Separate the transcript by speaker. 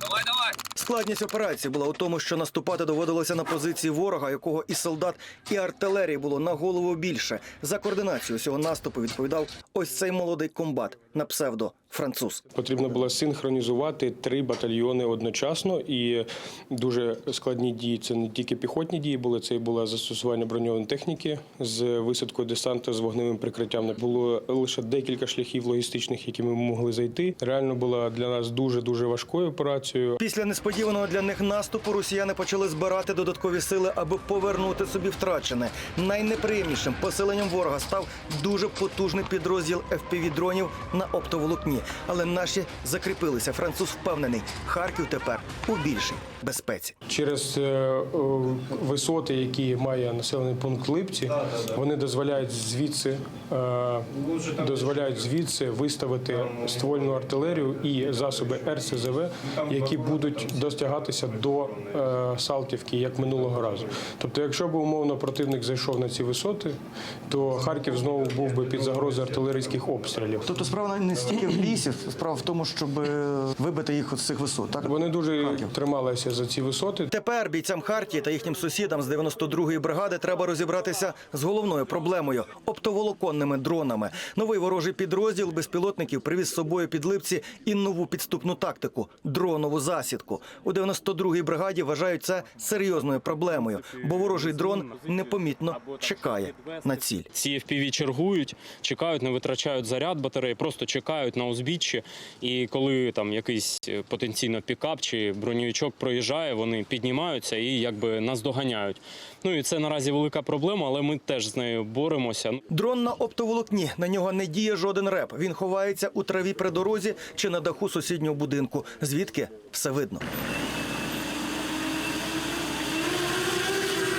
Speaker 1: Складність операції була у тому, що наступати доводилося на позиції ворога, якого і солдат, і артилерії було на голову більше. За координацію цього наступу відповідав ось цей молодий комбат на псевдо француз.
Speaker 2: Потрібно було синхронізувати три батальйони одночасно, і дуже складні дії. Це не тільки піхотні дії були, це і було застосування броньованої техніки з висадкою десанту з вогневим прикриттям. Не було лише декілька шляхів логістичних, які ми могли зайти. Реально була для нас дуже дуже важкою операцією.
Speaker 1: Після несподіваного для них наступу росіяни почали збирати додаткові сили, аби повернути собі втрачене. Найнеприємнішим поселенням ворога став дуже потужний підрозділ FPV-дронів на оптоволокні. Але наші закріпилися. Француз впевнений, Харків тепер у більшій безпеці.
Speaker 2: Через е, е, висоти, які має населений пункт Липці, вони дозволяють звідси е, дозволяють звідси виставити ствольну артилерію і засоби РСЗВ, які будуть достягатися до Салтівки, як минулого разу. Тобто, якщо б умовно противник зайшов на ці висоти, то Харків знову був би під загрозою артилерійських обстрілів.
Speaker 1: Тобто справа не стільки в лісі, справа в тому, щоб е, вибити їх з цих висот. Так
Speaker 2: Вони дуже трималися за ці висоти.
Speaker 1: Тепер бійцям Хартії та їхнім сусідам з 92-ї бригади треба розібратися з головною проблемою оптоволоконними дронами. Новий ворожий підрозділ безпілотників привіз з собою під липці і нову підступну тактику дронову засідку. У 92-й бригаді вважають це серйозною проблемою, бо ворожий дрон непомітно чекає на ціль.
Speaker 3: Ці FPV чергують, чекають, не витрачають заряд батареї, просто чекають на узбіччі. І коли там якийсь е, потенційно пікап чи броньовичок проїжджає, вони піднімаються і якби нас доганяють. Ну і це наразі велика проблема, але ми теж з нею боремося.
Speaker 1: Дрон на оптоволокні. На нього не діє жоден реп. Він ховається у траві при дорозі чи на даху сусіднього будинку. Звідки все видно.